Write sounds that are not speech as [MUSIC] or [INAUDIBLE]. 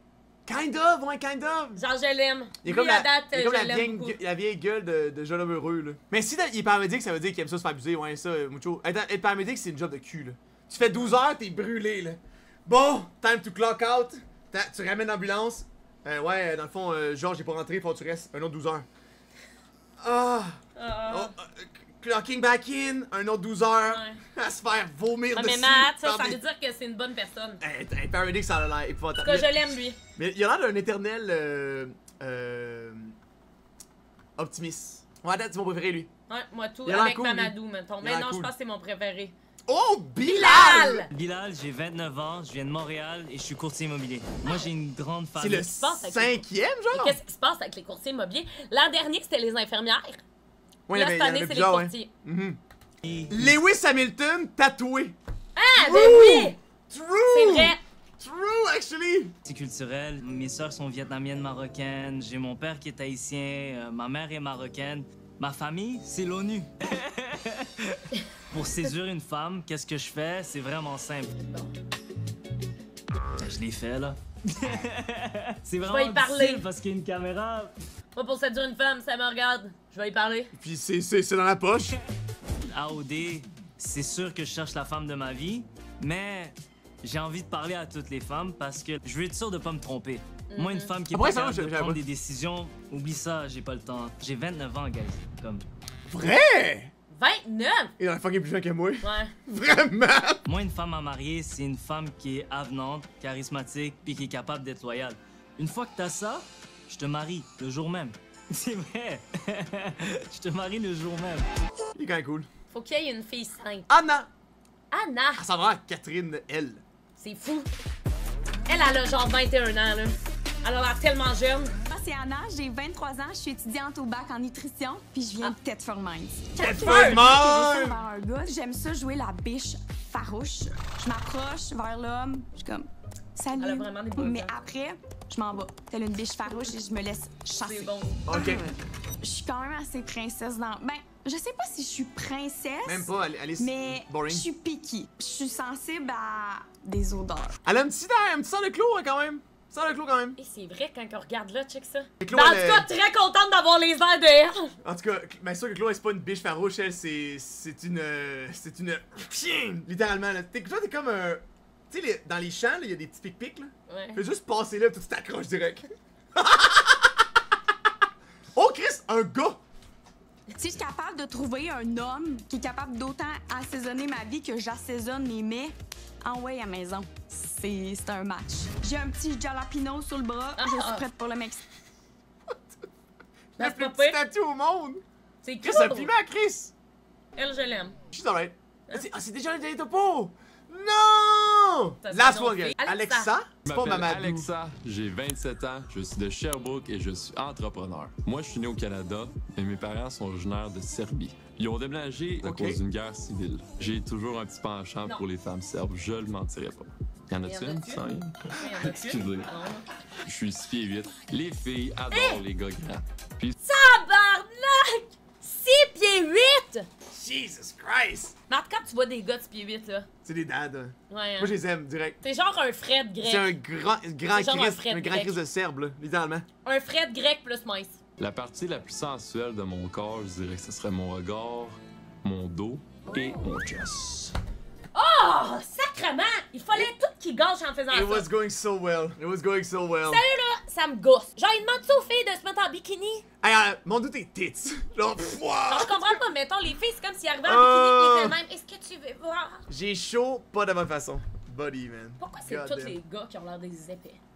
Kind of, ouais, kind of. Genre, je l'aime. Il est Lui, comme, à la, date, il est comme je la, l'aime vieille, beaucoup. gue- la vieille gueule de, de jeune homme heureux, là. Mais si il est paramédic, ça veut dire qu'il aime ça se faire abuser, ouais, ça, euh, mucho. Être, être paramédic, c'est une job de cul, là. Tu fais 12 heures, t'es brûlé, là. Bon, time to clock out. Tu ramènes l'ambulance. Euh, ouais, dans le fond, euh, Georges, j'ai pas rentré, faut que tu restes un autre 12 heures. Ah! Ah. Oh, euh, clocking back in, un autre 12 heures. Ouais. [LAUGHS] À se faire vomir Ah, dessus. mais Matt, ça, ça veut dire que c'est une bonne personne. Hey, hey, paramédic, ça a l'air épouvantable. tout cas, je l'aime, lui. mais il a l'air d'un éternel euh, euh, optimiste. Ouais, c'est mon préféré, lui. Ouais, moi, tout. Avec cool, lui. Mamadou, mettons. Il a Mais non, je pense que c'est mon préféré. Oh, Bilal! Bilal, j'ai 29 ans, je viens de Montréal et je suis courtier immobilier. Moi, j'ai une grande C'est famille. le passe avec cinquième, genre? qu'est-ce qui se passe avec les courtiers immobiliers? L'an dernier, c'était les infirmières. Ouais, là, il y cette année, c'est les courtiers. Mhm. Lewis Hamilton tatoué. Ah, ben oui! True! C'est vrai. True, actually! C'est culturel. Mes sœurs sont vietnamiennes, marocaines. J'ai mon père qui est haïtien. euh, ma mère est marocaine. Ma famille, c'est l'ONU. [LAUGHS] Pour séduire une femme, qu'est-ce que je fais? C'est vraiment simple. Ben, je l'ai fait, là. [LAUGHS] c'est vais y vraiment parler. parce qu'il y a une caméra. Moi, pour séduire une femme, ça me regarde. Je vais y parler. Puis c'est, c'est, c'est dans la poche. AOD, c'est sûr que je cherche la femme de ma vie, mais j'ai envie de parler à toutes les femmes parce que je veux être sûr de pas me tromper. Moi, une femme qui est Après, pas ça, capable moi, de prendre des décisions, oublie ça, j'ai pas le temps. J'ai 29 ans, guys. Comme... Vrai? 29! Il est fucking plus jeune que moi. Ouais. [LAUGHS] Vraiment? Moi, une femme à marier, c'est une femme qui est avenante, charismatique, puis qui est capable d'être loyale. Une fois que t'as ça, je te marie le jour même. [LAUGHS] C'est vrai. [LAUGHS] je te marie le jour même. Il est quand même cool. Faut qu'il y ait une fille simple. Anna! Anna! Elle s'en va à Catherine L. C'est fou. Elle, elle a genre 21 ans, là. Elle a l'air tellement jeune. C'est Anna, j'ai 23 ans, je suis étudiante au bac en nutrition, puis je viens de Thetford Mines. Thetford Mines! vers un gars, j'aime ça jouer la biche farouche. Je m'approche vers l'homme, je suis comme salut. Elle a vraiment des beaux Mais après, je m'en vais. Telle une biche farouche et je me laisse chasser. C'est bon. Ok. Je suis quand même assez princesse dans. Ben, je sais pas si je suis princesse. Même pas, elle, elle est Mais boring. je suis picky. Je suis sensible à des odeurs. Elle a un petit, un petit sang de clos, hein, quand même. Sang de clos, quand même. Et c'est vrai, quand on regarde là, check ça. Et Ben, Chloé, en tout cas, est- très contente d'avoir les airs de elle. En tout cas, bien sûr que Chloé, c'est pas une biche farouche, elle, c'est. C'est une. euh, C'est une. Littéralement, là. T'es, toi, t'es comme un. Tu sais, les- dans les champs, là, il y a des petits pics-pics, là. Ouais. Fais juste passer là, tu t'accroches direct. [LAUGHS] oh, Chris, un gars! Si je suis capable de trouver un homme qui est capable d'autant assaisonner ma vie que j'assaisonne les mets, en way à maison. C'est c'est un match. J'ai un petit jalapino sur le bras, je suis prête pour le Mexique. La plus pas petite statue au monde! C'est Chris, cool. un piment, Chris! Elle, je l'aime. She's alright. Ah, c'est- Ah, c'est déjà un topo! Non! Last one. Alexa? Alexa? Je C'est pas Mamadou. Alexa, j'ai 27 ans, je suis de Sherbrooke et je suis entrepreneur. Moi, je suis né au Canada, mais mes parents sont originaires de Serbie. Ils ont déménagé à cause d'une guerre civile. J'ai toujours un petit penchant Non. pour les femmes serbes, je le mentirais pas. Y en a-tu une? a-tu? Ça? Il y en a [LAUGHS] Excusez. Non. Je suis 6 pieds 8. Les filles adorent les gars grands. Puis Tabarnak! 6 pieds 8! Jesus Christ! Mais en tout cas, tu vois des gars de 6 pieds 8, là. C'est des dads. hein. Ouais, hein. Moi, je les aime, direct. C'est genre un Fred grec. C'est un grand, grand un Christ, Fred un grand. Christ de serbe, là, littéralement. Un Fred grec plus mince. La partie la plus sensuelle de mon corps, je dirais que ce serait mon regard, mon dos et mon chest. Oh, sacrement! Il fallait tout qu'il gâche en faisant It ça. was going so well. It was going so well. Sérieux, là, ça me gosse. Genre, il demande ça aux filles de se mettre en bikini. Hey, euh, montre tes tits. Genre, [LAUGHS] Genre, je comprends pas, mettons, les filles, c'est comme s'ils arrivaient en Oh. bikini et ils étaient même. Est-ce que tu veux voir? J'ai chaud, pas de bonne façon. Buddy, man. Pourquoi c'est tous les gars qui ont l'air des épais?